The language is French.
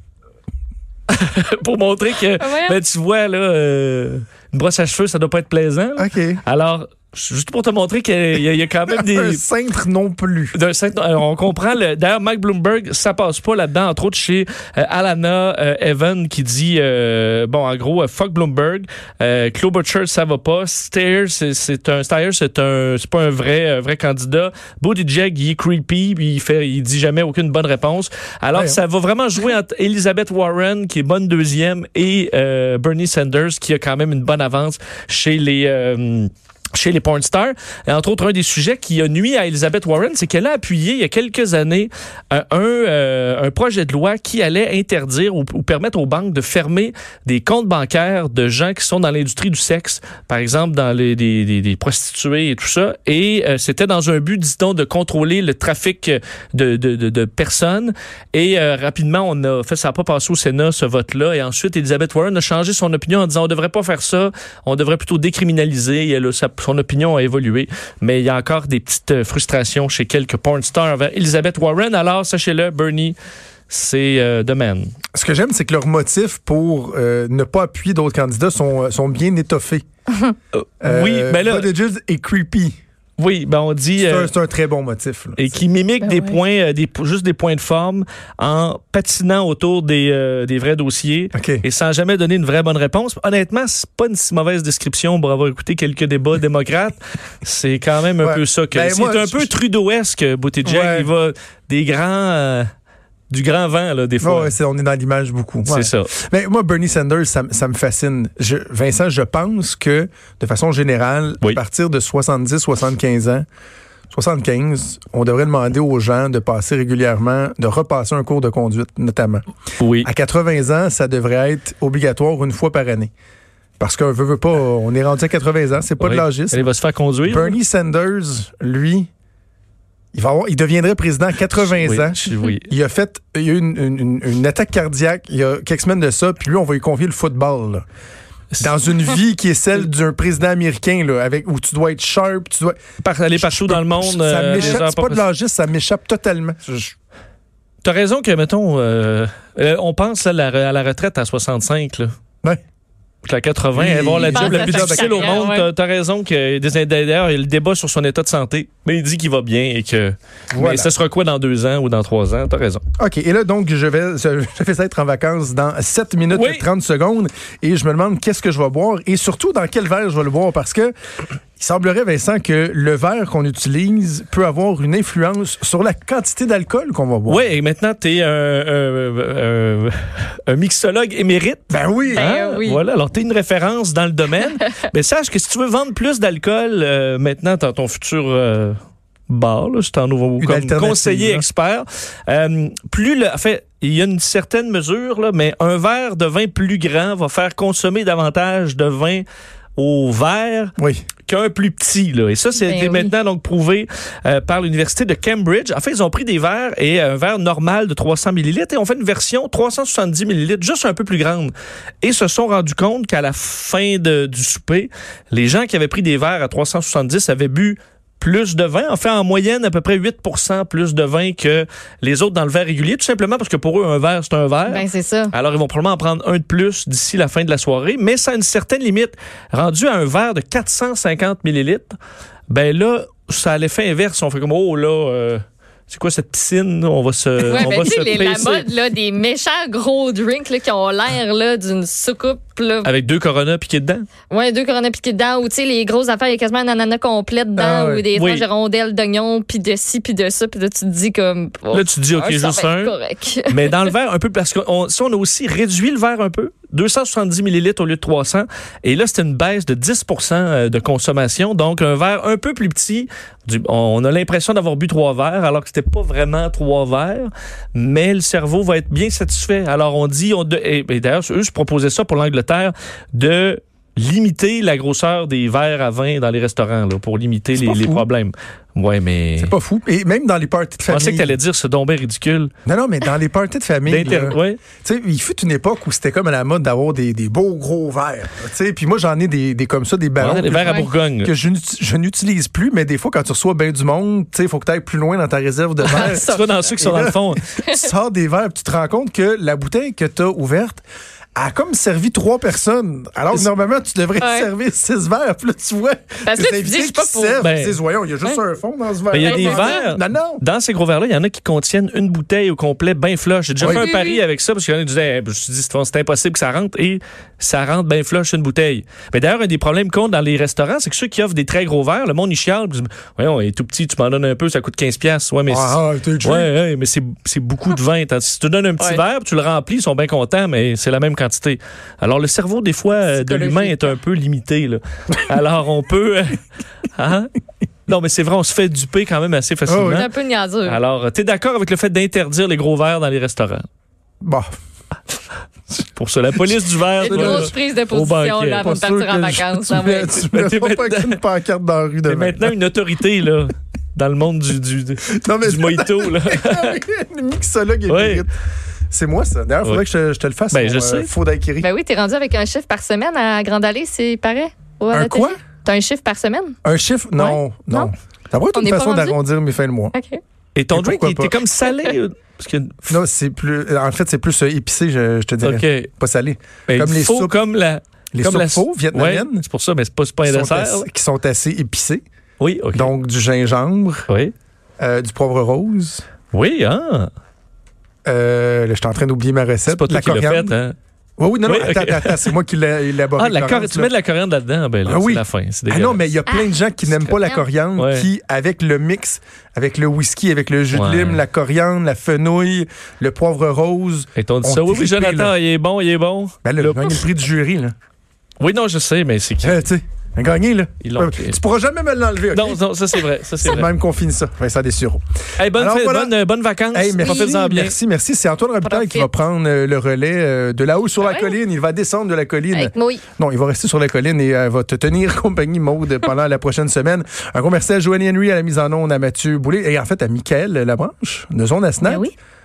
pour montrer que, Ah, voyons. ben, tu vois, là, euh, une brosse à cheveux, ça doit pas être plaisant. là. OK. Alors, juste pour te montrer qu'il y a- il y, a- il y a quand même Ah. Un des... cintre non plus. d'un certain- alors, on comprend. le- D'ailleurs, Mike Bloomberg, ça passe pas là-dedans, entre autres chez euh, Alana euh, Evan qui dit, euh, bon, en gros, euh, fuck Bloomberg, euh, Klobuchar, ça va pas, Steyer, c'est- c'est un, Steyer, c'est un, c'est pas un vrai, un vrai candidat. Buttigieg, il est creepy, puis il fait, il dit jamais aucune bonne réponse. Alors, Ouais, ça va vraiment jouer entre Elizabeth Warren, qui est bonne deuxième, et euh, Bernie Sanders, qui a quand même une bonne avance chez les... euh, chez les porn stars. Et entre autres, un des sujets qui a nuit à Elizabeth Warren, c'est qu'elle a appuyé il y a quelques années euh, un, euh, un projet de loi qui allait interdire ou, ou permettre aux banques de fermer des comptes bancaires de gens qui sont dans l'industrie du sexe, par exemple dans les, des- des- des prostituées et tout ça. Et euh, c'était dans un but, dit-on, de contrôler le trafic de, de- de- de personnes. Et euh, rapidement, on a fait ça n'a pas passé au Sénat, ce vote-là. Et ensuite, Elizabeth Warren a changé son opinion en disant on devrait pas faire ça, on devrait plutôt décriminaliser. Et elle a- sa- son opinion a évolué. Mais il y a encore des petites euh, frustrations chez quelques porn stars envers Elizabeth Warren. Alors, sachez-le, Bernie, c'est euh, de même. Ce que j'aime, c'est que leurs motifs pour euh, ne pas appuyer d'autres candidats sont, euh, sont bien étoffés. Euh, oui, ben là- Buttigieg est creepy. Oui, ben on dit. C'est euh, un, c'est un très bon motif. là. et qui mimique Ben des ouais. points, euh, des, juste des points de forme en patinant autour des, euh, des vrais dossiers. OK. et sans jamais donner une vraie bonne réponse. Honnêtement, c'est pas une si mauvaise description pour avoir écouté quelques débats démocrates. C'est quand même un Ouais. peu ça que Ben, c'est moi, un je- peu Trudeauesque Buttigieg, Ouais. il va des grands euh, du grand vent là des Ouais, fois. ouais, c'est- on est dans l'image beaucoup. c'est Ouais. ça. Mais moi, Bernie Sanders, ça, m- ça me fascine. Je- Vincent, je pense que, de façon générale, Oui. à partir de 70, 75 ans, 75, on devrait demander aux gens de passer régulièrement, de repasser un cours de conduite, notamment. Oui. À 80 ans, ça devrait être obligatoire une fois par année. Parce qu'on veut, veut pas, on est rendu à 80 ans, c'est pas Oui. de l'âgisme. Elle va se faire conduire. Bernie Sanders, lui, il, va avoir- il deviendrait président à 80 Oui, ans. je- oui. Il a fait, il y a eu une, une- une- une attaque cardiaque il y a quelques semaines de ça, puis lui, on va lui confier le football. là. Dans une vie qui est celle d'un président américain, là, avec, où tu dois être sharp, tu dois. Par- aller partout dans le monde. ça euh, les m'échappe, heures c'est pas de l'âgisme, ça m'échappe totalement. Je- je- T'as raison que mettons, euh, euh, on pense là, la- à la retraite à 65 là. Ouais. Puis à 80, Oui, elle va avoir la il job pense la à plus sa difficile au carrière, monde. ouais. T'as- T'as raison que des- d'ailleurs, il y a le débat sur son état de santé, mais il dit qu'il va bien et que voilà. Mais ce sera quoi dans deux ans ou dans trois ans? T'as raison. OK. Et là, donc, je vais, je je vais être en vacances dans 7 minutes Oui. et 30 secondes et je me demande qu'est-ce que je vais boire et surtout dans quel verre je vais le boire parce que il semblerait, Vincent, que le verre qu'on utilise peut avoir une influence sur la quantité d'alcool qu'on va boire. Oui, et maintenant, t'es un, un- un- un mixologue émérite. Ben oui. Ben, euh, oui. Hein? Voilà, alors t'es une référence dans le domaine. Mais sache que si tu veux vendre plus d'alcool euh, maintenant dans ton futur euh, bar, là, je t'en ouvre Une comme alternative, conseiller hein. expert, euh, plus le... En fait, il y a une certaine mesure, là, mais un verre de vin plus grand va faire consommer davantage de vin au verre Oui. qu'un plus petit. Là. Et ça, c'est Ben oui. maintenant donc prouvé euh, par l'Université de Cambridge. En fait, ils ont pris des verres et euh, un verre normal de 300 millilitres et ont fait une version 370 millilitres, juste un peu plus grande. Et se sont rendus compte qu'à la fin de- du souper, les gens qui avaient pris des verres à 370 avaient bu plus de vin, en fait en moyenne à peu près 8 plus de vin que les autres dans le verre régulier, tout simplement parce que pour eux, un verre, c'est un verre. Ben, c'est ça. Alors, ils vont probablement en prendre un de plus d'ici la fin de la soirée, mais ça a une certaine limite. Rendu à un verre de 450 millilitres, ben là, ça a l'effet inverse. On fait comme, oh là, euh, c'est quoi cette piscine? On va se, Ouais, Euh, on ben, va tu se sais, les- la pincer. mode, là, des méchants gros drinks, là, qui ont l'air, là, d'une soucoupe, là. Avec deux coronas piqués dedans. Ouais, deux coronas piqués dedans, ou, tu sais, les grosses affaires, il y a quasiment un ananas complet dedans, Ah, ouais. ou des Oui. tranches de rondelles d'oignons, puis de ci, puis de ça, puis là, tu te dis comme. oh, Là, tu te dis, OK, ça va juste être un. correct. Mais dans le verre, un peu, parce que on- si on a aussi réduit le verre un peu, 270 millilitres au lieu de 300, et là, c'était une baisse de 10 euh, de consommation. Donc, un verre un peu plus petit, du- on on a l'impression d'avoir bu trois verres, alors que c'était pas vraiment trois verres, mais le cerveau va être bien satisfait. Alors, on dit, on de- et, et d'ailleurs, eux se proposaient ça pour l'Angleterre, de limiter la grosseur des verres à vin dans les restaurants là, pour limiter C'est les, pas les fou. problèmes. Ouais, mais C'est pas fou. Et même dans les parties de je pensais famille. que t'allais dire ce dombé ridicule. Non, non, mais dans les parties de famille. D'inter- là, ouais. Tu sais, il fut une époque où c'était comme à la mode d'avoir des, des beaux gros verres. là, tu sais. Puis moi, j'en ai des, des comme ça, des ballons Ouais, les que, verres à Ouais. Bourgogne. que je, n'uti- je n'utilise plus. Mais des fois, quand tu reçois bien du monde, il faut que tu ailles plus loin dans ta réserve de Ah, verres. Tu vas dans ceux qui sont dans le fond. tu sors des verres, puis tu te rends compte que la bouteille que tu as ouverte a comme servi trois personnes. Alors que normalement, tu devrais Ouais. servir six verres. Puis là, tu vois, Parce que les là, tu dis, invités je suis pas qui pour. servent, Ben. ils disent, voyons, il y a juste Ouais. un fond dans ce verre. Mais Ben, il y a des Non, verres. Ben, Non, non. Dans ces gros verres-là, il y en a qui contiennent une bouteille au complet, bien flush. J'ai déjà Oui. fait un Oui, pari oui. avec ça parce qu'il y en a qui disaient, eh, je me suis dit, c'est impossible que ça rentre et ça rentre bien flush une bouteille. Mais d'ailleurs, un des problèmes qu'on a dans les restaurants, c'est que ceux qui offrent des très gros verres, le monde, il chiale. Ils disent, Voyons, il est tout petit, tu m'en donnes un peu, ça coûte 15$. Ouais, mais c'est- Ah, ah, t'es Ouais, ouais, mais c'est c'est beaucoup de vin. Tandis que Si tu donnes un petit Ouais. verre, puis tu le remplis, ils sont bien contents, mais c'est la même quantité. Alors, le cerveau, des fois, euh, de l'humain est un peu limité. là. Alors, on peut... euh, hein? Non, mais c'est vrai, on se fait duper quand même assez facilement. Oh, C'est un peu niaiseux. Alors, euh, t'es d'accord avec le fait d'interdire les gros verres dans les restaurants? Bon, Pour ça, la police du verre... Une toi, là, grosse prise de position banquet. là, pas avant de sûr partir en que vacances. je- tu ça va mets- être- tu mets Mais pas maintenant- une pancarte dans la rue t'es demain. maintenant une autorité, là, dans le monde du, du, du, Non, mais du mojito, là. le mixologue est Oui. viril. C'est moi, ça. D'ailleurs, il faudrait Oui. que je, je te le fasse. Ben, mon, euh, je sais. faux daiquiri. Ben oui, t'es rendu avec un chiffre par semaine à Grande Allée, c'est pareil? Ou à Un la télé? quoi? T'as un chiffre par semaine? Un chiffre? Non, Ouais. non. Non. Ça pourrait être On une n'est pas façon rendu? d'arrondir mes fins de mois. OK. Et ton Et drink, pourquoi il était pas? comme salé. euh, Parce que... Non, c'est plus. En fait, c'est plus euh, épicé, je, je te dirais. OK. Pas salé. Mais Comme les faux, soupes- comme la... Les comme soupes la faux vietnamiennes Ouais, c'est pour ça, mais c'est pas, c'est pas qui, un sont dessert. assez, qui sont assez épicées. Oui, OK. Donc, du gingembre, Oui. euh, du poivre rose. Oui, hein? Euh, là, je suis en train d'oublier ma recette. C'est pas toi la qui l'as coriandre. fait, hein? Oui, oui, non, non, Oui, attends, ok. attends, attends, c'est moi qui l'ai élaboré. Ah, la cor- Florence, tu là. mets de la coriandre là-dedans? Ben là, Ah oui. c'est la fin. C'est Ah non, mais il y a plein de gens qui n'aiment pas la coriandre, Ouais. qui, avec le mix, avec le whisky, avec le jus Ouais. de lime, la coriandre, la fenouil, le poivre rose, Et on dit ont ça, oui, oui, trippé, Jonathan, là. il est bon, il est bon. ben là, Le- il a gagné le prix du jury, là. Oui, non, je sais, mais c'est... Euh, tu sais, il a gagné, là. Ils l'ont- tu pourras jamais me l'enlever, OK? Non, non, ça c'est vrai, ça c'est C'est vrai. de même qu'on finit ça. Vincent Dessureau. Hey, bonne, Alors, fête, voilà. bonne, euh, bonne vacances. Hey, merci, Profitez-en bien. merci, merci. C'est Antoine Robitaille qui Profite. Ah va prendre euh, le relais euh, de là-haut sur la ouais? colline. Il va descendre de la colline. Avec Moï. Non, il va rester sur la colline et euh, va te tenir compagnie, Maude, pendant la prochaine semaine. Un gros merci à Joanne Henry, à la mise en onde, à Mathieu Boulay et en fait à Michael Labranche de Zone à Snack, Ben oui.